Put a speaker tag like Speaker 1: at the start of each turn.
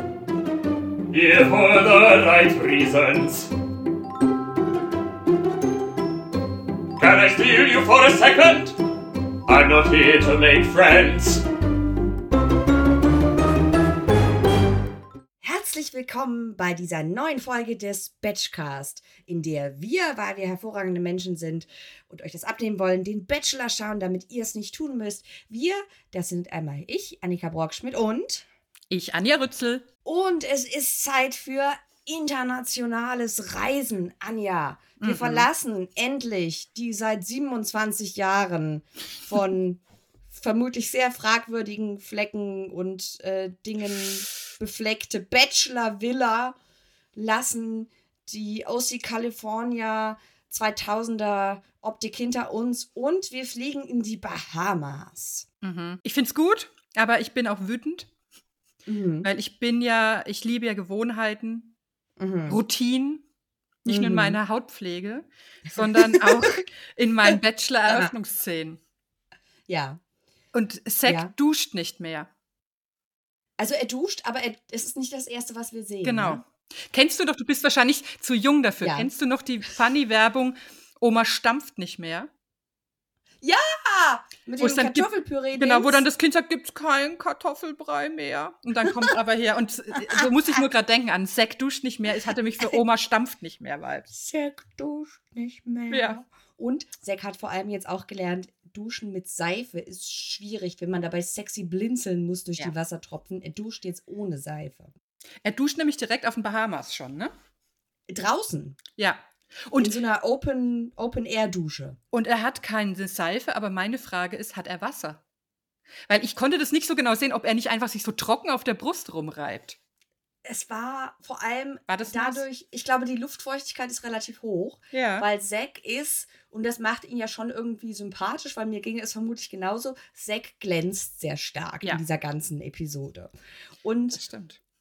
Speaker 1: right reasons. Can I steal you for a second? I'm not here to make friends.
Speaker 2: Herzlich willkommen bei dieser neuen Folge des Batchcast, in der wir, weil wir hervorragende Menschen sind und euch das abnehmen wollen, den Bachelor schauen, damit ihr es nicht tun müsst. Wir, das sind einmal ich, Annika Brockschmidt und
Speaker 3: Ich, Anja Rützel.
Speaker 2: und es ist Zeit für internationales Reisen, Anja. Wir
Speaker 3: Mhm.
Speaker 2: verlassen endlich die seit 27 Jahren von vermutlich sehr fragwürdigen Flecken und äh, Dingen befleckte Bachelor-Villa, lassen die OC California 2000er Optik hinter uns und wir fliegen in die Bahamas.
Speaker 3: Mhm. Ich find's gut, aber ich bin auch wütend,
Speaker 2: Mhm.
Speaker 3: weil ich bin ja, ich liebe ja Gewohnheiten,
Speaker 2: Mhm.
Speaker 3: Routinen. Nicht nur in
Speaker 2: Mhm.
Speaker 3: meiner Hautpflege, sondern auch in meinen Bachelor-Eröffnungsszenen.
Speaker 2: Ja.
Speaker 3: Und Zack
Speaker 2: Ja.
Speaker 3: duscht nicht mehr.
Speaker 2: Also er duscht, aber er, es ist nicht das Erste, was wir sehen.
Speaker 3: Genau.
Speaker 2: Ne?
Speaker 3: Kennst du doch, du bist wahrscheinlich zu jung dafür.
Speaker 2: Ja.
Speaker 3: Kennst du noch die Funny-Werbung, Oma stampft nicht mehr?
Speaker 2: Mit
Speaker 3: Wo
Speaker 2: dem
Speaker 3: dann gibt-
Speaker 2: Kartoffelpüree.
Speaker 3: Genau, wo dann das Kind sagt, gibt's keinen Kartoffelbrei mehr. Und dann kommt aber her. Und äh, so muss ich nur gerade denken an Zack duscht nicht mehr. Es hatte mich für Oma stampft nicht mehr Vibes.
Speaker 2: Zack duscht nicht mehr.
Speaker 3: Ja.
Speaker 2: Und Zack hat vor allem jetzt auch gelernt, Duschen mit Seife ist schwierig, wenn man dabei sexy blinzeln muss durch
Speaker 3: Ja.
Speaker 2: die Wassertropfen. Er duscht jetzt ohne Seife.
Speaker 3: Er duscht nämlich direkt auf den Bahamas schon, ne?
Speaker 2: Draußen.
Speaker 3: Ja.
Speaker 2: Und in so einer Open, Open Air Dusche.
Speaker 3: und er hat keine Seife, aber meine Frage ist, hat er Wasser? Weil ich konnte das nicht so genau sehen, ob er nicht einfach sich so trocken auf der Brust rumreibt.
Speaker 2: Es war vor allem
Speaker 3: War das nass?
Speaker 2: dadurch, ich glaube, die Luftfeuchtigkeit ist relativ hoch.
Speaker 3: Ja.
Speaker 2: Weil Zack ist, und das macht ihn ja schon irgendwie sympathisch, weil mir ging es vermutlich genauso, Zack glänzt sehr stark
Speaker 3: Ja.
Speaker 2: in dieser ganzen Episode. Und
Speaker 3: Das stimmt.